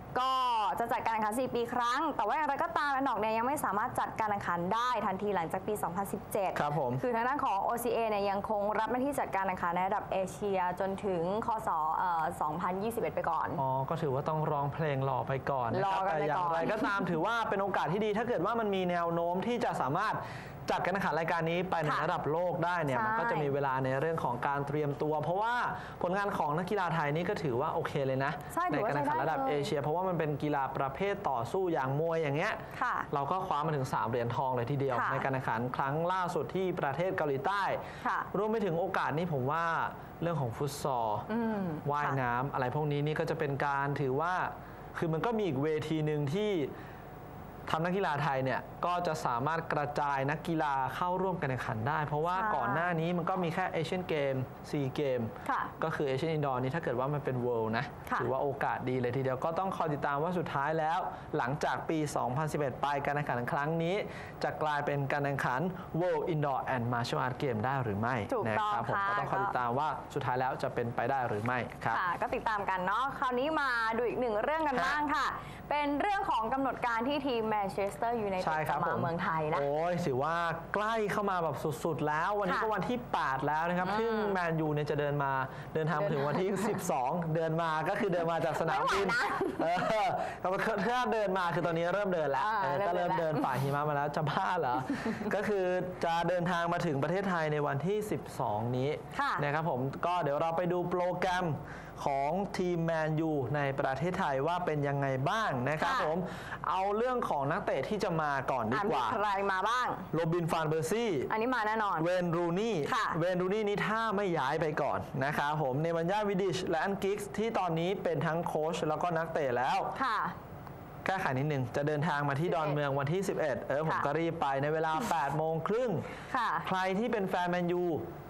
ก็จะจัดการแข่งขัน 4 ปีครั้ง แต่ว่าอย่างไรก็ตามแอนนอกเนี่ยยังไม่สามารถจัดการแข่งขันได้ทันทีหลังจากปี 2017 ครับผมคือทางด้านของ OCA เนี่ยยังคงรับหน้าที่จัดการแข่งขันในระดับเอเชียจนถึงคศเอ่อ2021 ไปก่อน อ๋อ ก็ถือว่าต้องร้องเพลงรอไปก่อนนะครรัอบกันแต่ไปอย่าก่งอนไรก็ตามถือว่าเป็นโอกาสที่ดี ถ้าเกิดว่ามันมีแนวโน้มที่จะสามารถจัดการแข่งขันรายการนี้ไปในค่ะระดับโลกได้เนี่ยใช่มันก็จะมีเวลาในเรื่องของการเตรียมตัว เพราะว่าผลงานของนักกีฬาไทยนี่ก็ถือว่าโอเคเลยนะใช่ถือว่าการแข่งขันใช้ได้ระดับเลย เอเชีย เพราะว่ามันเป็นกีฬาประเภทต่อสู้อย่างมวยอย่างเงี้ย ค่ะ เราก็คว้ามาถึง 3 เหรียญทองเลยทีเดียว ค่ะในการแข่งขันครั้งล่าสุดที่ประเทศเกาหลีใต้ ค่ะ รวมไปถึงโอกาสนี้ผมว่าเรื่องของฟุตซอลอืมว่ายค่ะ น้ำอะไรพวกนี้นี่ก็จะเป็นการถือว่า คือมันก็มีอีกเวทีหนึ่งที่ ทำนักกีฬาไทยเนี่ยก็จะสามารถกระจายนักกีฬาเข้าร่วมการแข่งขันได้ เพราะว่าใช่ก่อนหน้านี้มันก็มีแค่เอเชียนเกมซีเกมค่ะก็คือเอเชียนอินดอร์นี้ถ้าเกิดว่ามันเป็นเวิลด์นะค่ะถือว่าโอกาสดีเลยทีเดียวก็ต้องคอยติดตามว่าสุดท้ายแล้ว หลังจากปี 2011 ไปการแข่งขันครั้งนี้ จะกลายเป็นการแข่งขัน World Indoor and Martial Arts Game ได้หรือไม่ถูกนะต้องครับผมค่ะก็ต้องคอยติดตามว่าสุดท้ายแล้วจะเป็นไปได้หรือไม่ครับค่ะก็ติดตามกันเนาะคราวนี้มาดูอีกหนึ่งเรื่องกันฮะบ้างค่ะ เป็นเรื่องของกำหนดการที่ทีมแมนเชสเตอร์ยูไนเต็ใช่ดครับมาผมเมืองไทยนะ โอ้ยถือว่าใกล้เข้ามาแบบสุดๆ แล้ว วันนี้ค่ะก็วันที่ 8 แล้วนะครับอืมซึ่งแมนยูเนี่ยจะเดินมาเดินทางมาถึงวันที่ 12 เดินมาก็คือเดินมาจากสนามบินไม่ไหวนะเออก็ถ้าเดินมาคือตอนนี้เริ่มเดินแล้วอ่าเออก็เริ่เริ่มมเดิเดินนแล้วฝ่าหิมะมาแล้วจะบ้าเหรอ ก็คือจะเดินทางมาถึงประเทศไทยในวันที่ 12 นี้ค่ะนะครับผมก็เดี๋ยวเราไปดูโปรแกรม ของทีมแมนยูในประเทศไทยว่าเป็นยังไงบ้างนะครับค่ะผม เอาเรื่องของนักเตะที่จะมาก่อนดีอ่านกมีว่าใครมาบ้าง โรบินฟานเบอร์ซี่ อันนี้มาแน่นอน เวนรูนี่ ค่ะเวนรูนี่นี่ถ้าไม่ย้ายไปก่อนนะครับผม เนมันยาวิดิชและอันกิกส์ที่ตอนนี้เป็นทั้งโค้ชแล้วก็นักเตะแล้ว ค่ะ แก้ไขนิดนึง จะเดินทางมาที่11ดอนเมืองวันที่ 11 เออผมค่ะ ก็รีบไปในเวลา 8 โมงครึ่ง ค่ะ ใครที่เป็นแฟนแมนยู